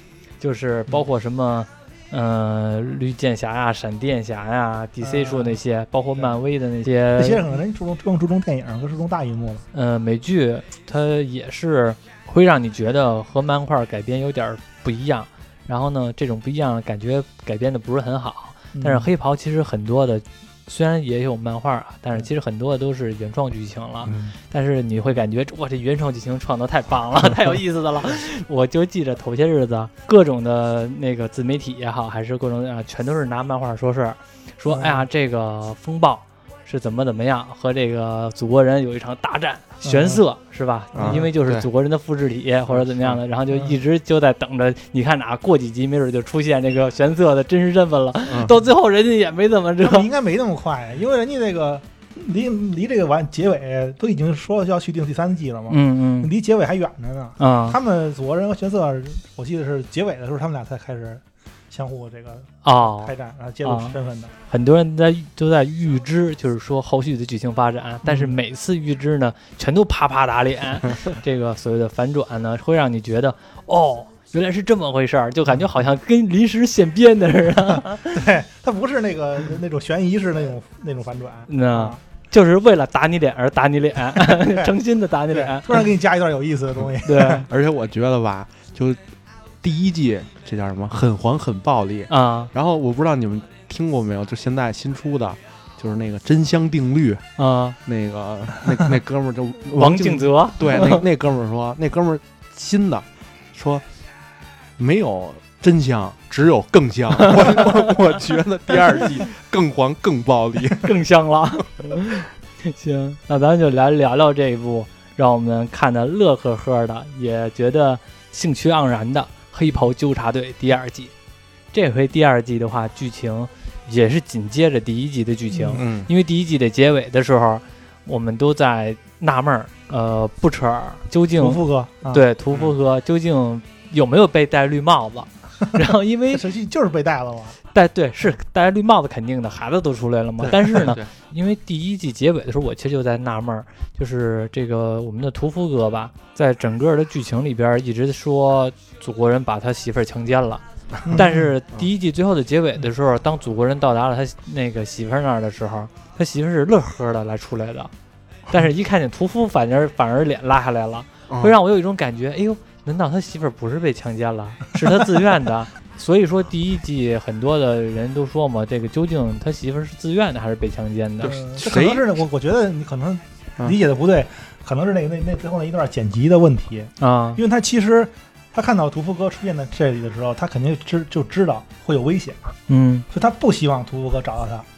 就是包括什么，呃，绿箭侠呀、闪电侠呀、DC 啊说那些，包括对漫威的那那些些，可能注重更注重电影，更注重大荧幕了。呃，美剧它也是会让你觉得和漫画改编有点儿不一样。然后呢，这种不一样感觉改编的不是很好。嗯但是黑袍其实很多的，虽然也有漫画啊，但是其实很多的都是原创剧情了。嗯但是你会感觉哇，这原创剧情创得太棒 了，太有意思的了。我就记着头些日子，各种的那个自媒体也好，还是各种啊，全都是拿漫画说事儿，说嗯哎呀，这个风暴。是怎么怎么样和这个祖国人有一场大战，玄色是吧？嗯啊因为就是对嗯祖国人的复制体或者怎么样的，然后就一直就在等着，你看哪过几集没准就出现这个玄色的真实身份了，嗯 到最后人家也没怎么着嗯他。们应该没那么快，因为人家那个离离这个完结尾都已经说要续订第三季了嘛，嗯嗯离结尾还远着呢。啊他们祖国人和角色，我记得是结尾的时候，他们俩才开始相互这个哦，开战，然后揭露身份的。很多人在都在预知，就是说后续的剧情发展，但是每次预知呢，全都啪啪打 脸。这个所谓的反转呢，会让你觉得哦，原来是这么回事儿，就感觉好像跟临时现编的似 的，对，他不是那个那种悬疑式那种 那种反转。那啊就是为了打你脸而打你脸， 诚心的打你对脸，。突然给你加一段有意思的东西。 对而且我觉得吧，就第一季这叫什么，很黄很暴力，啊然后我不知道你们听过没有，就现在新出的，就是那个真香定律，啊，那个那那哥们儿就王静静泽对， 那那哥们儿说，那哥们儿新的说没有真香，只有更香。 我我我觉得第二季更黄 更暴力。更香了。 行，那咱们就来聊聊这一部让我们看的乐呵呵的，也觉得兴趣盎然的《黑袍纠察队》第二季。这回第二季的话，剧情也是紧接着第一季的剧情，嗯嗯因为第一季的结尾的时候，我们都在纳闷儿，呃，布彻尔究竟重复哥，啊，对屠夫哥究竟有没有被戴绿帽子？ 然后因 为这实际就是被带了嘛。戴对是戴绿帽子肯定的，孩子都出来了嘛，但是呢，对因为第一季结尾的时候，我其实就在纳闷儿，就是这个我们的屠夫哥吧，在整个的剧情里边儿一直说祖国人把他媳妇儿强奸了，嗯但是第一季最后的结尾的时候，当祖国人到达了他那个媳妇儿那儿的时候，他媳妇儿是乐呵的来出来的，但是一看见屠夫，反而反而脸拉下来哦了，嗯嗯会让我有一种感觉，哎呦，难道他媳妇儿不是被强奸了，是他自愿的？所以说第一季很多的人都说嘛，这个究竟他媳妇儿是自愿的还是被强奸的？呃谁这可能是我我觉得你可能理解的不对，可能是那个那那最后那一段剪辑的问题，啊因为他其实他看到屠夫哥出现在这里的时候，他肯定知就知道会有危险，嗯所以他不希望屠夫哥找到他，